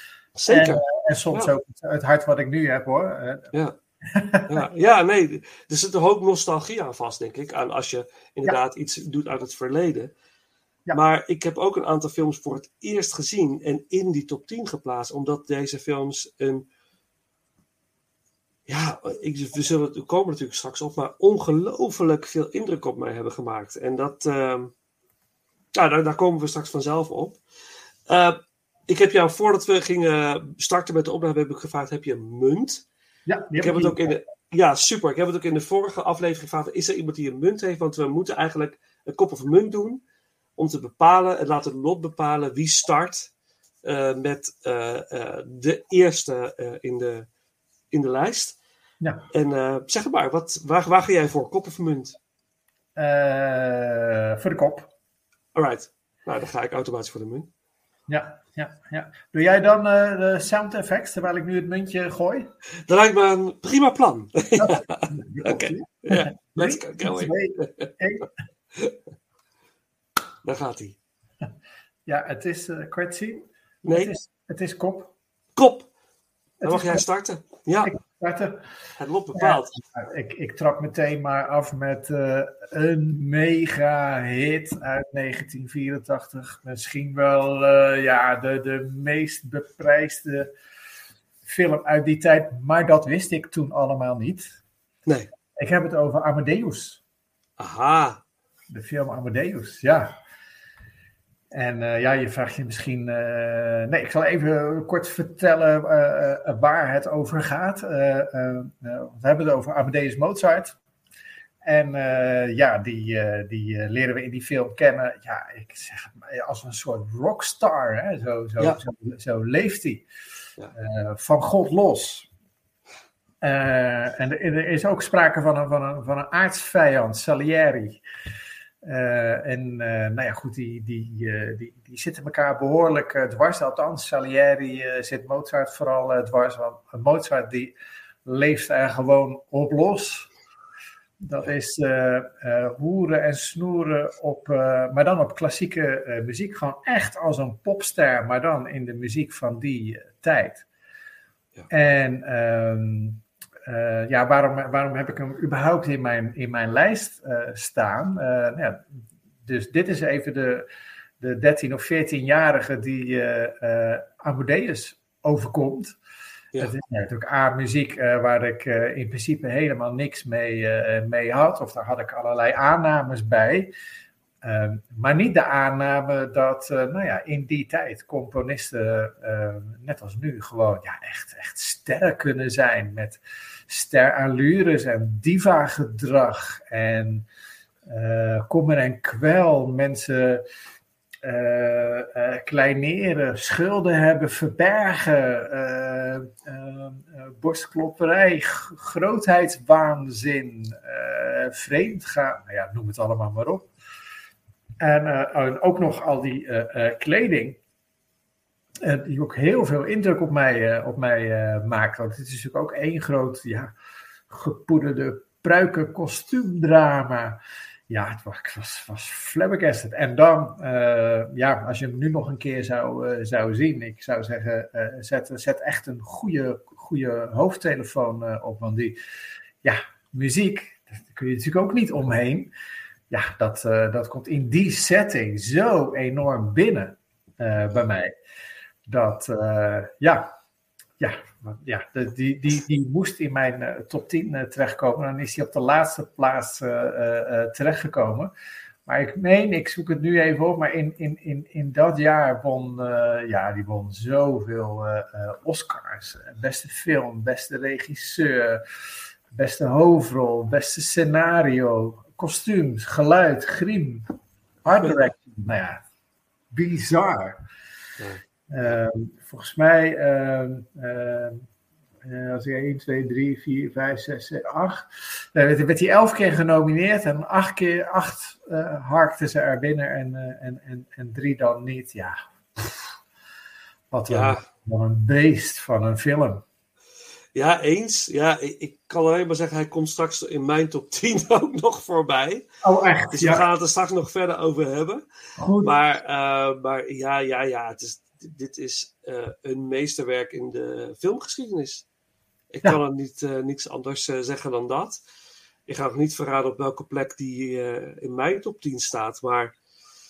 Zeker. En, en soms Ja. ook het, hart wat ik nu heb hoor. Ja. ja, ja, nee, er zit een hoop nostalgie aan vast, denk ik. Aan als je inderdaad iets doet uit het verleden. Ja. Maar ik heb ook een aantal films voor het eerst gezien en in die top 10 geplaatst, omdat deze films een. Ja, ik, we, zullen, we komen natuurlijk straks op, maar ongelooflijk veel indruk op mij hebben gemaakt. En dat. ja, daar, daar komen we straks vanzelf op. Eh, ik heb jou, voordat we gingen starten met de opname, heb ik gevraagd: heb je een munt? ja, Ik heb het ook in de. Ja, super. Ik heb het ook in de vorige aflevering gevraagd. Is er iemand die een munt heeft? Want we moeten eigenlijk een kop of munt doen. Om te bepalen, en laat het lot bepalen wie start eh, met eh, de eerste in, de, in de lijst. Ja. En eh, zeg het maar, wat, waar, waar ga jij voor? Kop of munt? Eh, voor de kop. Alright. Nou, dan ga ik automatisch voor de munt. Ja, ja, ja. Doe jij dan eh, de sound effects terwijl ik nu het muntje gooi? Dat lijkt me een prima plan. Oké. Let's go. Daar gaat hij. Ja, het is uh, kwetsie. Het Nee, is, het is kop. kop. Dan mag jij starten. Ja, Ik starten. het lot bepaalt. Nou, Ik, ik trap meteen maar af met eh, een mega hit uit 1984. Misschien wel eh, ja, de, de meest beprijsde film uit die tijd. Maar dat wist ik toen allemaal niet. Nee. Ik heb het over Amadeus. Aha. de film Amadeus, ja. En eh, ja, je vraagt je misschien. eh, nee, ik zal even kort vertellen eh, waar het over gaat. We hebben het over Amadeus Mozart. En ja, die, die leren we in die film kennen. Ja, ik zeg als een soort rockstar. Hè? Zo, zo, Ja. zo, zo leeft hij. Ja. Van God los. En er, er is ook sprake van een, van een, van een aardsvijand, Salieri. Eh, en eh, nou ja, goed, die, die, eh, die, die zitten elkaar behoorlijk eh, dwars. Althans, Salieri zit Mozart vooral dwars. Want Mozart die leeft er gewoon op los. Dat is eh, hoeren en snoeren op, maar dan op klassieke muziek. Gewoon echt als een popster, maar dan in de muziek van die tijd. Ja. En ehm, eh, ja, waarom, waarom heb ik hem überhaupt in mijn, in mijn lijst eh, staan? Eh, nou ja, dus dit is even de, de 13 of 14-jarige die Amadeus overkomt. Ja. Het is natuurlijk A, muziek waar ik in principe helemaal niks mee, mee had. Of daar had ik allerlei aannames bij. Ehm, maar niet de aanname dat nou ja, in die tijd componisten, net als nu, gewoon ja, echt, echt sterren kunnen zijn. Met sterallures en diva-gedrag. En eh kommer en kwel. Mensen eh, eh, kleineren, schulden hebben, verbergen, borstklopperij, grootheidswaanzin, vreemd gaan, nou ja, noem het allemaal maar op. En, en ook nog al die kleding, eh, die ook heel veel indruk op mij, eh, op mij maakt. Want het is natuurlijk ook één groot, ja, gepoederde pruiken kostuumdrama. Ja, het was, was, was. En dan, eh, ja, als je hem nu nog een keer zou, zou zien, ik zou zeggen, zet, zet echt een goede, goede hoofdtelefoon op. Want die, ja, muziek, daar kun je natuurlijk ook niet omheen. Ja, dat, dat komt in die setting zo enorm binnen bij mij. Dat, eh, ja, ja, ja die, die, die moest in mijn eh, top 10 eh, terechtkomen. Dan is hij op de laatste plaats terechtgekomen. Maar ik meen, ik zoek het nu even op, maar in, in, in, in dat jaar won, ja, die won zoveel Oscars. Beste film, beste regisseur, beste hoofdrol, beste scenario, kostuums, geluid, griem, art. Nou ja, bizar. Ehm, volgens mij, ehm, ehm, eh, als ik 1, 2, 3, 4, 5, 6, 7, 8. Dan werd, hij elf keer genomineerd en acht keer, acht eh harkten ze er binnen en, eh, en, en, en drie dan niet. Ja, wat een, Ja. wat een beest van een film. Ja, eens. Ja, ik, ik kan alleen maar zeggen, hij komt straks in mijn top 10 ook nog voorbij. Oh, echt? Dus we gaan het er straks nog verder over hebben. goed. Maar, eh, maar ja, ja, ja, het is, dit is eh, een meesterwerk in de filmgeschiedenis. Ik Ja. kan er niet, eh, niets anders eh, zeggen dan dat. Ik ga ook niet verraden op welke plek die in mijn top 10 staat. Maar